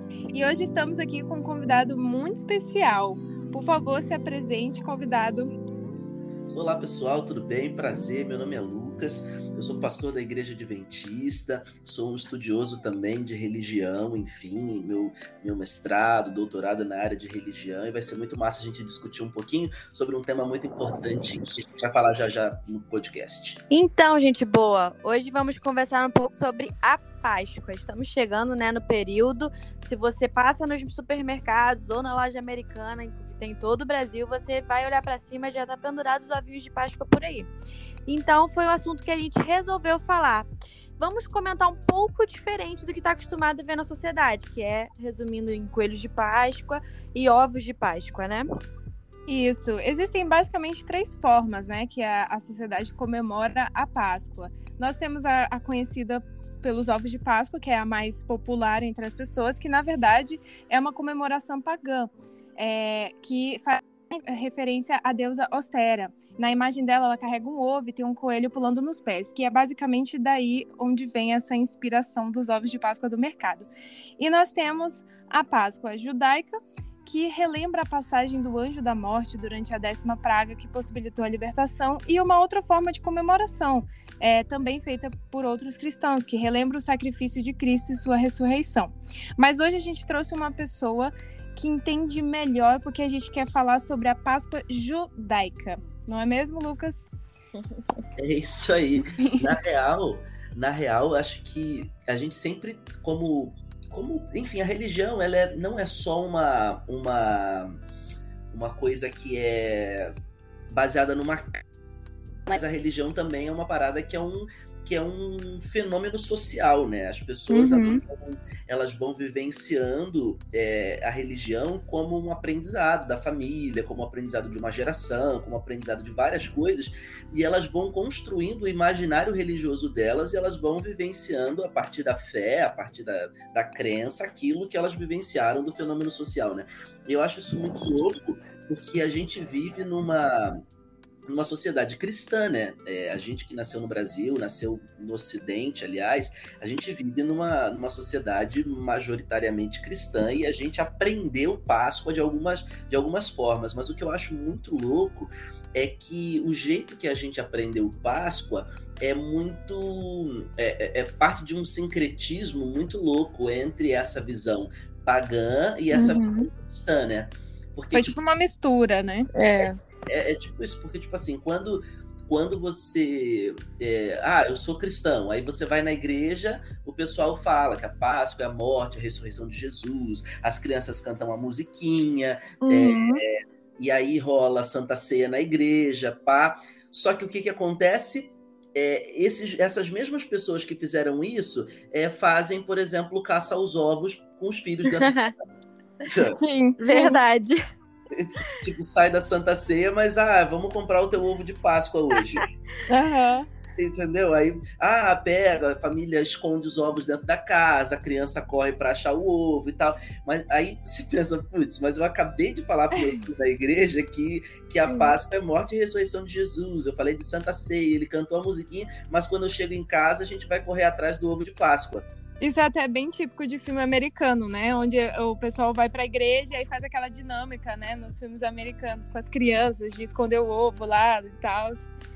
E hoje estamos aqui com um convidado muito especial. Por favor, se apresente, convidado. Olá, pessoal, tudo bem? Prazer, meu nome é Lucas. Eu sou pastor da Igreja Adventista, sou um estudioso também de religião, enfim, meu, meu mestrado, doutorado na área de religião, e vai ser muito massa a gente discutir um pouquinho sobre um tema muito importante que a gente vai falar já já no podcast. Então, gente boa, hoje vamos conversar um pouco sobre a Páscoa. Estamos chegando né, no período. Se você passa nos supermercados ou na loja americana, tem todo o Brasil, você vai olhar para cima e já está pendurado os ovinhos de Páscoa por aí. Então foi o assunto que a gente resolveu falar. Vamos comentar um pouco diferente do que está acostumado a ver na sociedade, que é, resumindo, em coelhos de Páscoa e ovos de Páscoa, né? Isso. Existem basicamente três formas, né, que a, a sociedade comemora a Páscoa. Nós temos a, a, conhecida pelos ovos de Páscoa, que é a mais popular entre as pessoas, que na verdade é uma comemoração pagã, é, que faz referência à deusa Ostera. Na imagem dela, ela carrega um ovo e tem um coelho pulando nos pés, que é basicamente daí onde vem essa inspiração dos ovos de Páscoa do mercado. E nós temos a Páscoa judaica, que relembra a passagem do anjo da morte durante a décima praga que possibilitou a libertação, e uma outra forma de comemoração, é, também feita por outros cristãos, que relembra o sacrifício de Cristo e sua ressurreição. Mas hoje a gente trouxe uma pessoa que entende melhor, porque a gente quer falar sobre a Páscoa judaica. Não é mesmo, Lucas? É isso aí. Na real, na real, acho que a gente sempre, como, como, enfim, a religião, ela é, não é só uma, uma, uma coisa que é baseada numa mas a religião também é uma parada que é um, que é um fenômeno social, né? As pessoas uhum. elas, elas, vão vivenciando é, a religião como um aprendizado da família, como um aprendizado de uma geração, como um aprendizado de várias coisas, e elas vão construindo o imaginário religioso delas e elas vão vivenciando a partir da fé, a partir da, da crença, aquilo que elas vivenciaram do fenômeno social, né? Eu acho isso muito louco, porque a gente vive numa numa sociedade cristã, né? É, a gente que nasceu no Brasil, nasceu no Ocidente, aliás, a gente vive numa, numa sociedade majoritariamente cristã e a gente aprendeu Páscoa de algumas, de algumas formas. Mas o que eu acho muito louco é que o jeito que a gente aprendeu Páscoa é muito. É, é, é parte de um sincretismo muito louco entre essa visão pagã e essa uhum. visão cristã, né? Porque, Foi tipo, tipo uma mistura, né? É é, é, tipo isso, porque, tipo assim, quando, quando você. É, ah, eu sou cristão, aí você vai na igreja, o pessoal fala que a Páscoa é a morte, a ressurreição de Jesus, as crianças cantam uma musiquinha, uhum. é, e aí rola Santa Ceia na igreja, pá. Só que o que, que acontece? É, esses, essas mesmas pessoas que fizeram isso é, fazem, por exemplo, caça aos ovos com os filhos dentro Sim, verdade. tipo, sai da Santa Ceia, mas ah, vamos comprar o teu ovo de Páscoa hoje. Uhum. Entendeu? Aí, ah, pega, a família esconde os ovos dentro da casa, a criança corre para achar o ovo e tal. Mas aí você pensa, putz, mas eu acabei de falar da igreja que, que a Páscoa é morte e ressurreição de Jesus. Eu falei de Santa Ceia, ele cantou a musiquinha, mas quando eu chego em casa, a gente vai correr atrás do ovo de Páscoa. Isso é até bem típico de filme americano, né? Onde o pessoal vai pra igreja e faz aquela dinâmica, né? Nos filmes americanos, com as crianças, de esconder o ovo lá e tal.